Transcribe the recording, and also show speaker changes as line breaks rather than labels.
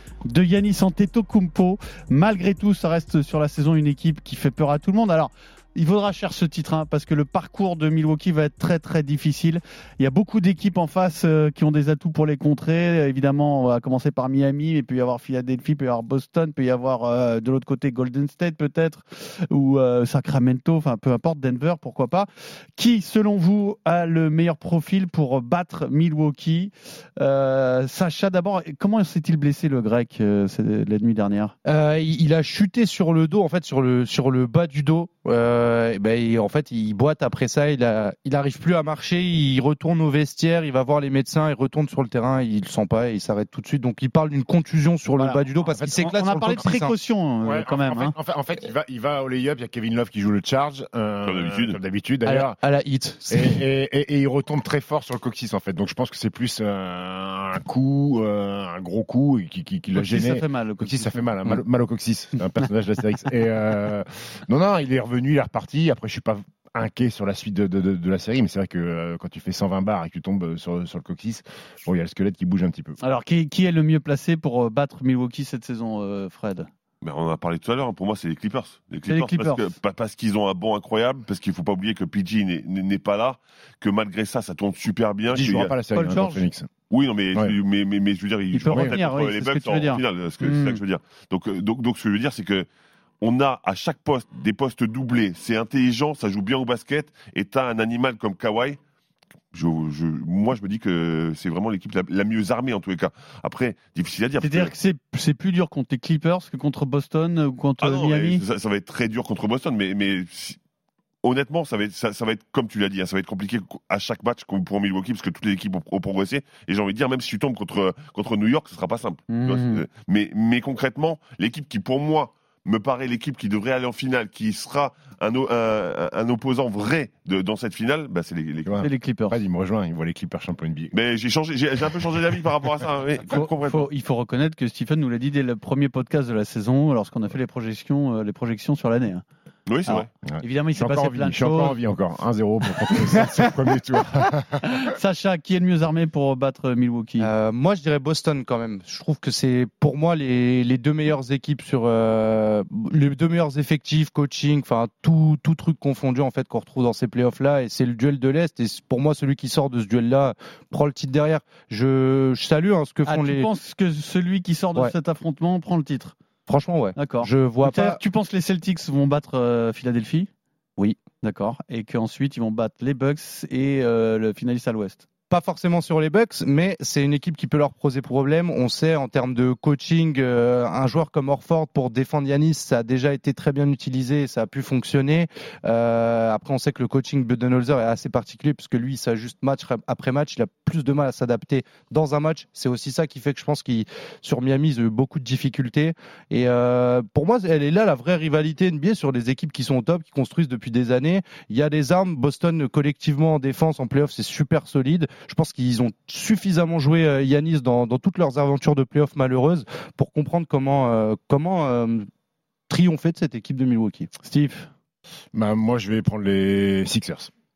de Yannis Antetokounmpo. Malgré tout, ça reste sur la saison une équipe qui fait peur à tout le monde. Alors, il vaudra cher ce titre hein, parce que le parcours de Milwaukee va être très très difficile. Il y a beaucoup d'équipes en face euh, qui ont des atouts pour les contrer. Euh, Évidemment, on va commencer par Miami, mais il peut y avoir Philadelphie, il peut y avoir Boston, il peut y avoir euh, de l'autre côté Golden State peut-être ou euh, Sacramento, enfin peu importe, Denver, pourquoi pas. Qui, selon vous, a le meilleur profil pour battre Milwaukee Euh, Sacha, d'abord, comment s'est-il blessé le grec euh, c'est- la nuit dernière
Euh, il il a chuté sur le dos, en fait, sur le, sur le bas du dos. Euh, et ben, il- en fait, il boite après ça. Il a, il arrive plus à marcher. Il retourne au vestiaire. Il va voir les médecins. Il retourne sur le terrain. Il le sent pas et il s'arrête tout de suite. Donc, il parle d'une contusion sur
Voilà.
le bas du dos parce
En fait,
qu'il
on,
s'éclate
on
sur
a
le
parlé de
coccyx, hein.
précaution euh,
Ouais,
quand
en-
même.
En fait,
hein.
en fait- en fait, il, va, il va au lay-up. Il y a Kevin Love qui joue le charge. euh,
Comme d'habitude.
Comme d'habitude,
À
d'ailleurs.
la, à la hit.
Et, et- et- et il retombe très fort sur le coccyx en fait. Donc je pense que c'est plus euh, un coup, euh, un gros coup et qui, qui, qui l'a
Coccyx,
gêné.
ça fait mal. le
Coccyx,
coccyx.
ça fait mal, hein. mal, mal au coccyx, C'est un personnage d'Astérix. Et euh, non, non, il est revenu, il est reparti. Après, je suis pas inquiet sur la suite de, de- de- de la série, mais c'est vrai que euh, quand tu fais 120 bars et que tu tombes euh, sur, sur le coccyx, bon, il y a le squelette qui bouge un petit peu.
Alors, qui, qui est le mieux placé pour euh, battre Milwaukee cette saison, euh, Fred
Mais on en a parlé tout à l'heure. hein. Pour moi, c'est les Clippers. Les
C'est les
Clippers, Parce, que, pa- parce qu'ils ont un banc incroyable, parce qu'il faut pas oublier que PG n'est- n'est n'est pas là, que malgré ça, ça tourne super bien.
Je
qu'il y
jouera
a-
pas la série
Paul
hein, contre
George.
Phoenix.
Oui, non, mais,
Ouais.
mais, mais, mais je veux dire, il,
Il peut
jouera
revenir,
peut-être
oui,
les
c'est ce que
Bucks
tu
en
veux dire. Hmm.
finale. ce que- C'est ça que je veux dire. Donc, euh, donc, donc, ce que je veux dire, c'est que on a à chaque poste des postes doublés. C'est intelligent, ça joue bien au basket. Et t'as un animal comme Kawhi. Je, je- moi, je me dis que c'est vraiment l'équipe la, la mieux armée en tous les cas. Après, difficile à dire. parce que-
C'est-à-dire que c'est c'est plus dur contre les Clippers que contre Boston ou contre
Ah non,
Miami
mais ça, ça va être très dur contre Boston, mais, mais si- honnêtement, ça va, être, ça, ça va être, comme tu l'as dit, hein, ça va être compliqué à chaque match qu'on- pour Milwaukee, parce que toutes les équipes ont, ont progressé. Et j'ai envie de dire, même si tu tombes contre, contre New York, ce sera pas simple. Tu vois,
Mhm.
c'est- mais, mais concrètement, l'équipe qui, pour moi, me paraît l'équipe qui devrait aller en finale, qui sera un, o- un- un opposant vrai de- dans cette finale, bah, c'est les, les-
C'est
les Clippers.
il me rejoint, il voit les Clippers champion NBA.
Mais j'ai changé, j'ai j'ai un peu changé d'avis par rapport à ça. hein, oui,
Faut-
complètement.
faut- il faut reconnaître que Stephen nous l'a dit dès le premier podcast de la saison, lorsqu'on a fait les projections, euh, les projections sur l'année. hein.
Oui, c'est
Alors,
vrai.
Évidemment, il
Je suis
s'est
encore
passé
en vie,
plein de
je suis encore en
choses.
vie encore. 1-0 pour contre ça sur le premier tour.
Sacha, qui est le mieux armé pour battre Milwaukee
Ah.
Euh, moi, je dirais Boston quand même. Je trouve que c'est pour moi les, les deux meilleures équipes sur euh, les deux meilleurs effectifs, coaching, enfin tout, tout truc confondu en fait qu'on retrouve dans ces playoffs là. Et c'est le duel de l'est. Et c'est- pour moi, celui qui sort de ce duel là prend le titre derrière. Je, je salue hein, ce que
Ah,
font
tu
les.
penses que celui qui sort de
Ouais.
cet affrontement prend le titre
Franchement, ouais.
D'accord.
Je vois
Donc, c'est-à-dire
pas.
que Tu penses que les Celtics vont battre euh, Philadelphie
Oui.
D'accord. Et qu'ensuite, ils vont battre les Bucks et euh, le finaliste à l'ouest.
pas forcément sur les Bucks, mais c'est une équipe qui peut leur poser problème. On sait en termes de coaching, euh, un joueur comme Orford pour défendre Yanis, ça a déjà été très bien utilisé, et ça a pu fonctionner. Euh, après, on sait que le coaching Budenholzer est assez particulier puisque lui, il s'ajuste match après match. Il a plus de mal à s'adapter dans un match. C'est aussi ça qui fait que je pense qu'il sur Miami, ils ont eu beaucoup de difficultés. Et euh, pour moi, elle est là la vraie rivalité NBA sur les équipes qui sont au top, qui construisent depuis des années. Il y a des armes. Boston, collectivement, en défense, en playoff, c'est super solide. Je pense qu'ils ont suffisamment joué euh, Yanis dans, dans toutes leurs aventures de playoff malheureuses pour comprendre comment, euh, comment euh, triompher de cette équipe de Milwaukee.
Steve
Bah, moi, je vais prendre les Sixers.